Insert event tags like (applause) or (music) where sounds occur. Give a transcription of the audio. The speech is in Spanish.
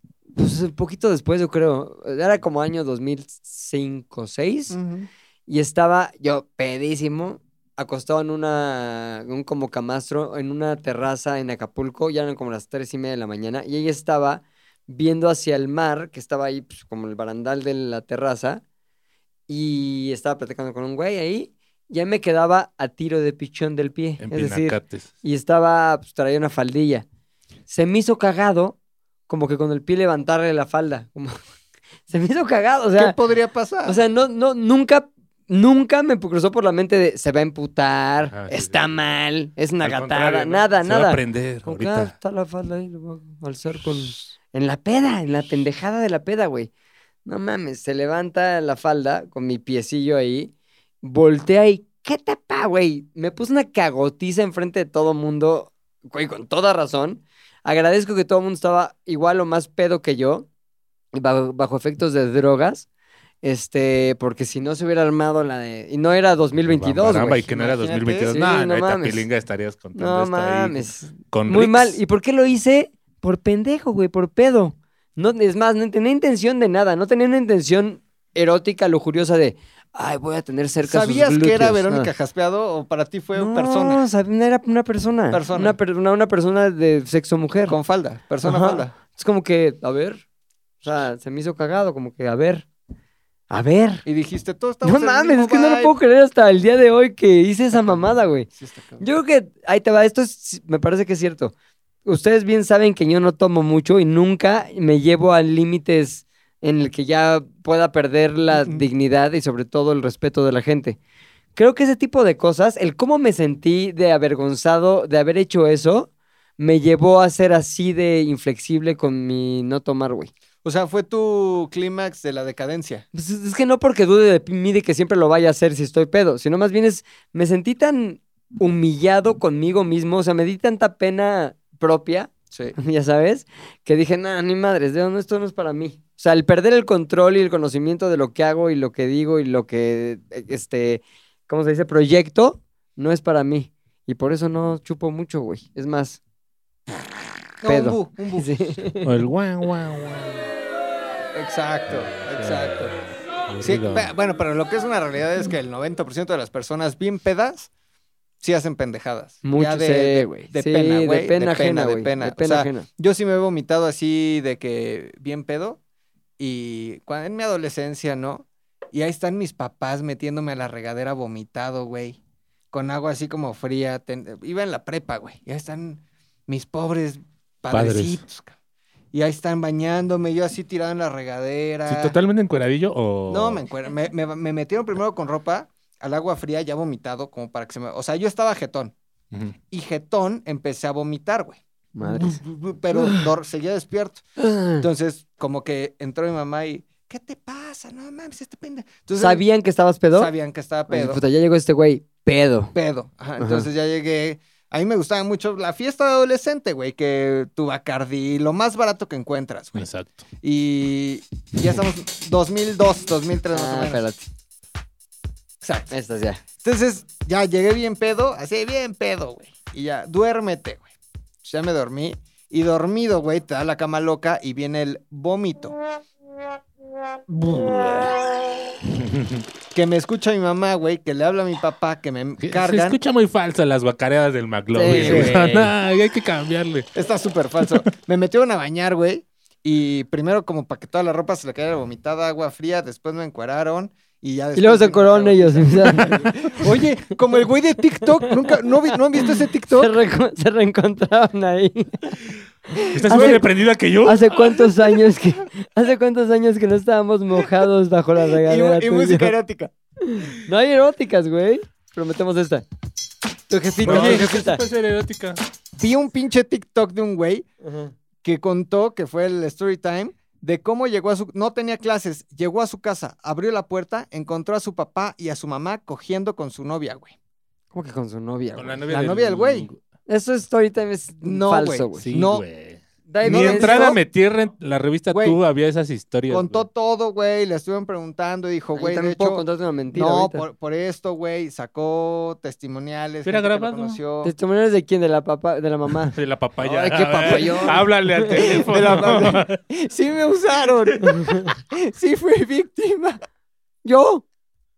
Pues un poquito después, yo creo. Era como año 2005, 2006. Y estaba yo pedísimo, acostado en una, un como camastro, en una terraza en Acapulco, ya eran como las tres y media de la mañana, y ella estaba viendo hacia el mar, que estaba ahí pues, como el barandal de la terraza, y estaba platicando con un güey ahí, ya me quedaba a tiro de pichón del pie, En es decir, pinacates. y estaba, pues traía una faldilla. Se me hizo cagado, como que con el pie levantarle la falda, como- (laughs) se me hizo cagado, o sea... ¿Qué podría pasar? O sea, no, no, nunca, nunca me cruzó por la mente de se va a emputar, Ajá, Ah, sí, está sí. mal, es una Al gatada, contrario, ¿no? nada, Se va a nada. aprender Como que, ah, ahorita. está la falda ahí, lo voy a alzar con. En la peda, en la pendejada de la peda, güey. No mames, se levanta la falda con mi piecillo ahí, voltea y, ¿qué tapa, güey? Me puse una cagotiza enfrente de todo mundo, güey, con toda razón. Agradezco que todo el mundo estaba igual o más pedo que yo, bajo, bajo efectos de drogas. Este, porque si no se hubiera armado la de. Y no era 2022, Bamba, güey. y que no era Imagínate. 2022. Sí, no, no no, esta mames. pilinga estarías contando No esto ahí mames. con Muy Rix. mal. ¿Y por qué lo hice? Por pendejo, güey, por pedo. No, es más, no tenía intención de nada. No tenía una intención erótica, lujuriosa de, ay, voy a tener cerca sus ¿Sabías que era glúteos". Verónica Ah. Jaspeado o para ti fue no, persona? sab- no, era una persona. Persona. Una, per- una, una persona de sexo mujer. Con falda, persona Ajá. falda. Es como que, a ver. O sea, se me hizo cagado, como que, a ver. A ver. Y dijiste, todo está No mames, es que no lo puedo creer hasta el día de hoy que hice esa mamada, güey. Yo creo que ahí te va, esto es- me parece que es cierto. Ustedes bien saben que yo no tomo mucho y nunca me llevo a límites en el que ya pueda perder la Mm-mm. dignidad y sobre todo el respeto de la gente. Creo que ese tipo de cosas, el cómo me sentí de avergonzado de haber hecho eso, me llevó a ser así de inflexible con mi no tomar, güey. O sea, fue tu clímax de la decadencia. Pues es es que no porque dude de mí de que siempre lo vaya a hacer si estoy pedo, sino más bien es, me sentí tan humillado conmigo mismo, o sea, me di tanta pena propia, (laughs) Sí. ya sabes, que dije, nada, ni madres, de- no, esto no es para mí. O sea, el perder el control y el conocimiento de lo que hago y lo que digo y lo que, eh, este, ¿cómo se dice? Proyecto, no es para mí. Y por eso no chupo mucho, güey. Es más, (laughs) Pedo. un bu, un bu. sí. O el guau, guau, guau. Exacto, exacto. pues Sí, Aburrido. pe- bueno, pero lo que es una realidad es que el 90% de las personas bien pedas sí hacen pendejadas. mucho, Ya de, sé, de- güey. de Sí, pena, güey. de pena ajena, de güey. pena. De O pena sea, ajena. Yo sí me he vomitado así de que bien pedo. Y cuando, en mi adolescencia, ¿no? Y ahí están mis papás metiéndome a la regadera vomitado, güey. Con agua así como fría. ten- iba en la prepa, güey. Y ahí están mis pobres Padres. padrecitos. cabrón. Y ahí están bañándome, yo así tirado en la regadera. Sí, totalmente encueradillo o. No, me, encuer- me, me, me metieron primero con ropa al agua fría, ya vomitado, como para que se me... O sea, yo estaba jetón. Ujú. Y jetón empecé a vomitar, güey. Madres. (gasps) Pero dor- seguía despierto. Entonces, como que entró mi mamá y, ¿qué te pasa? No mames, este pendejo. Entonces, ¿Sabían que estabas pedo? Sabían que estaba Ay, pedo. puta, ya llegó este güey, pedo. Pedo. Ajá, entonces ya llegué. A mí me gustaba mucho la fiesta de adolescente, güey, que tu Bacardí, lo más barato que encuentras, güey. Exacto. Y ya estamos 2002, 2003 más o Ah, menos. espérate. Exacto. Estas ya. Entonces, ya llegué bien pedo, así bien pedo, güey. Y ya, duérmete, güey. Pues Ya me dormí. Y dormido, güey, te da la cama loca y viene el vómito. que me escucha mi mamá, güey, que le habla a mi papá, que me Que Se cargan. escucha muy falsa las bacareadas del McLovin. Sí, güey. No, güey. no, hay que cambiarle. Está súper falso. (laughs) me metieron a bañar, güey. Y primero, como para que toda la ropa se le cayera vomitada, agua fría. Después me encueraron. Y, ya Y luego después se me encueraron metieron- ellos. (laughs) o sea, (laughs) Oye, como el güey de TikTok. ¿Nunca, no, vi- ¿No han (laughs) visto ese se, TikTok? reco- se reencontraron ahí. ¿Estás Hace- más reprendida que Ah, yo? ¿Hace cuántos años que hace cuántos años que no estábamos mojados bajo la Y, mu- regadera? y tú y música yo? erótica. No hay eróticas, güey. Prometemos esta. Tu jefita, Oye, tu ¿qué jefita. puede ser erótica? Vi un pinche TikTok de un güey Ajá. que contó que fue el story time de cómo llegó a su no tenía clases, llegó a su casa, abrió la puerta, encontró a su papá y a su mamá cogiendo con su novia, güey. ¿Cómo que con su novia, Con güey? la novia, La novia del güey. Eso es storytime es No, falso, güey. güey. Sí, No. güey. Da No, Mi no, evidencia. entrada no. me tierra en la revista Güey, Tú había esas historias. Contó güey. todo, güey, le estuvieron preguntando y dijo, Ahí güey, de también puedo hecho, contarte una mentira no, ahorita. por, por esto, güey, sacó testimoniales. Pero gente que lo grabado. conoció. ¿Testimonios de quién? De la papá, de la mamá. de la papaya. Ay, qué A ver, papayón. Háblale al teléfono. (laughs) De la madre. sí me (laughs) usaron. sí fui víctima. Yo,